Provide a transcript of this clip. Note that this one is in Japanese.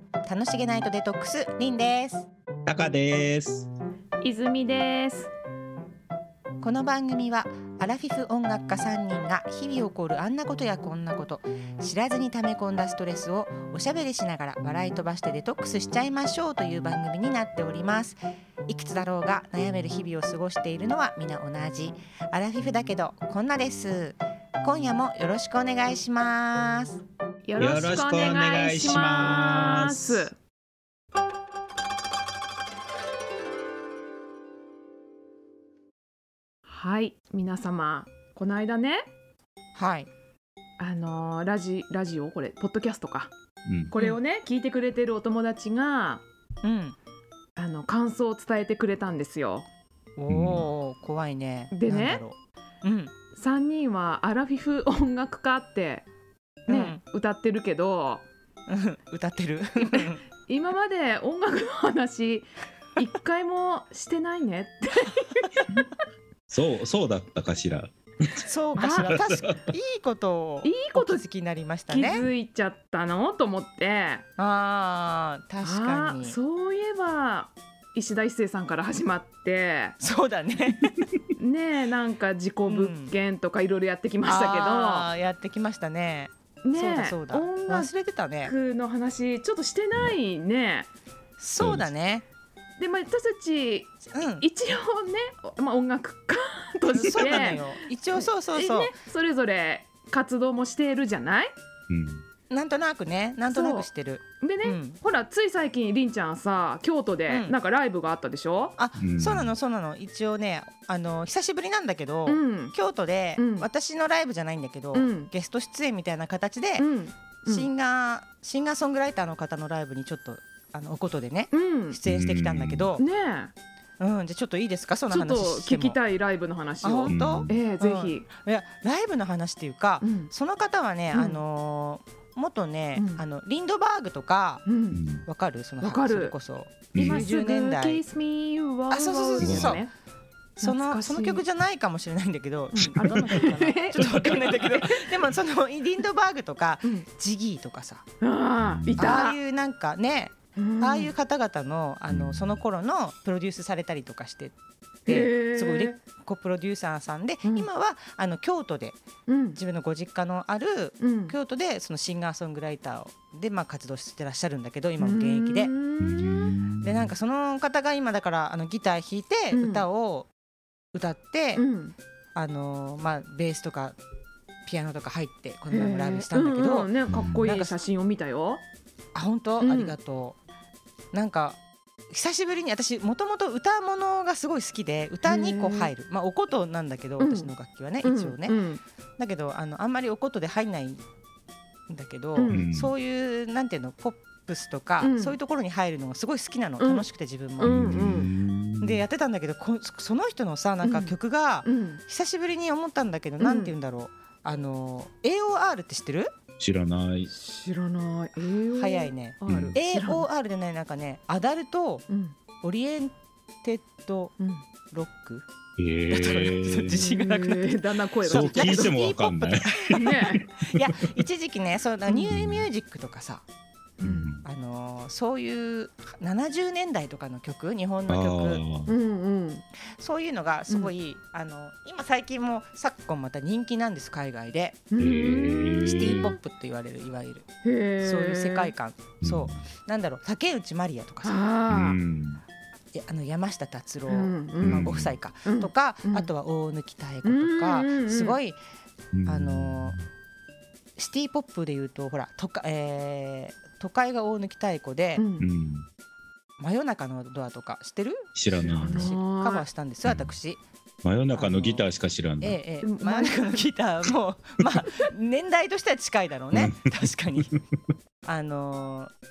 楽しげナイトデトックスリンです。タカです。泉です。この番組はアラフィフ音楽家3人が日々起こるあんなことやこんなこと知らずに溜め込んだストレスをおしゃべりしながら笑い飛ばしてデトックスしちゃいましょうという番組になっておりますいくつだろうが悩める日々を過ごしているのは皆同じアラフィフだけどこんなです今夜もよろしくお願いしますよろしろくしくおお願願いいししまますす。はい、皆様、この間ね、はいあのーラジラジオこれポッドキャストか、うん。これをね、聞いてくれてるお友達がうんあの感想を伝えてくれたんですよ。おー怖いねでねなんだろううん三人はアラフィフ音楽家ってね、歌ってるけど、うん歌って る今まで音楽の話一回もしてないねってそう、そうだったかしら。 そうかし ら、確かいいことをいいことお気づきになりました気ね。づいちゃったのと思ってああ確かあーにそうそういえば石田一生さんから始まってだね。ねえなんか事故物件とかいろいろやってきましたあーやってきましたね。けど、ねそうえだそうだ音楽忘れてたね。の話ちょっとしてないね。そうだね。でまあ、私たちうん。一応ね、おまあ、音楽家としてそうなのよ。一応そうそうそうね。、それぞれ活動もしているじゃないうん。なんとなくね、なんとなくしてる。でね、うんほらつい最近りんちゃんさ京都でうんなんかライブがあったでしょ、あ、うんそうなのそうなの。一応ね、あの久しぶりなんだけど、うん京都で、うん私のライブじゃないんだけど、うんゲスト出演みたいな形で、うんシンガーシンガーソングライターの方のライブにちょっとあのおことでねうん、出演してきたんだけど、ねえうん、じゃあちょっといいですかそのちょっと話して聞もきたいライブの話あを、本当、うんええぜひ、いやライブの話っていうか、うんその方はね、うんあのー元ね、うんあのリンドバーグとかう、うんんわかるそのわかるそれこそ今うんすぐ90年代 Kiss Me You Wow あそうそうそうそうそう Wow ねその懐かしいその曲じゃないかもしれないんだけど、うんあれどの曲かなえ ちょっとわかんないんだけどでもそのリンドバーグとかうんジギーとかさああいあたあいうなんかねうんああいう方々のあのその頃のプロデュースされたりとかしててへーすごい売れっ子プロデューサーさんで、うん今はあの京都でうん自分のご実家のあるうん京都でそのシンガーソングライターをで、まあ、活動してらっしゃるんだけど今も現役でう。んでなんかその方が今だからあのギター弾いてうん歌を歌って、うんあのまあ、ベースとかピアノとか入ってこの前もライブしたんだけど、うんうんね、かっこいなんかい写真を見たよ。あ本当、うんありがとうなんか久しぶりに私もともと歌物がすごい好きで歌にこうへー入る、まあ、お琴なんだけどうん私の楽器はね、一応ね、うんだけどあのあんまりお琴で入んないんだけど、うんそういうなんていうのポップスとか、うんそういうところに入るのがすごい好きなの、うん楽しくて自分うも。んうんでやってたんだけどこその人のさなんか曲がうん久しぶりに思ったんだけど、うんなんて言うんだろうあの AOR って知ってる知らない。知らない。AOR 早いね。うん AOR でないなんかねアダルトうんオリエンテッドうん。ロックえ え自信がなくなってきえーだんだん声が。そう聞いてもわかんない。ね。 いや一時期ねそうだうんニューミュージックとかさ、うんあのーそういう70年代とかの曲日本あの曲ーうんうん。そういうのがすごい、あの今最近も昨今また人気なんです海外でうんへーシティ・ポップって言われるいわゆるそうそういう世界観。観そうなんだろう竹内まりやとかさうあん。いやあの山下達郎、あ。うんうんまあ、うんご夫妻か、うんとか、うんあとは大貫妙子とか、うんうんうんすごいうんあのシティ・ポップでいうとほら都会,、えー都会が大貫妙子で、ううんん。真夜中のドア」とか知ってる知らない私知らないカバーしたんですようん私、真夜中のギターしか知らなええい。ええでも真夜中のギターも まあ年代としては近いだろうね確かに あの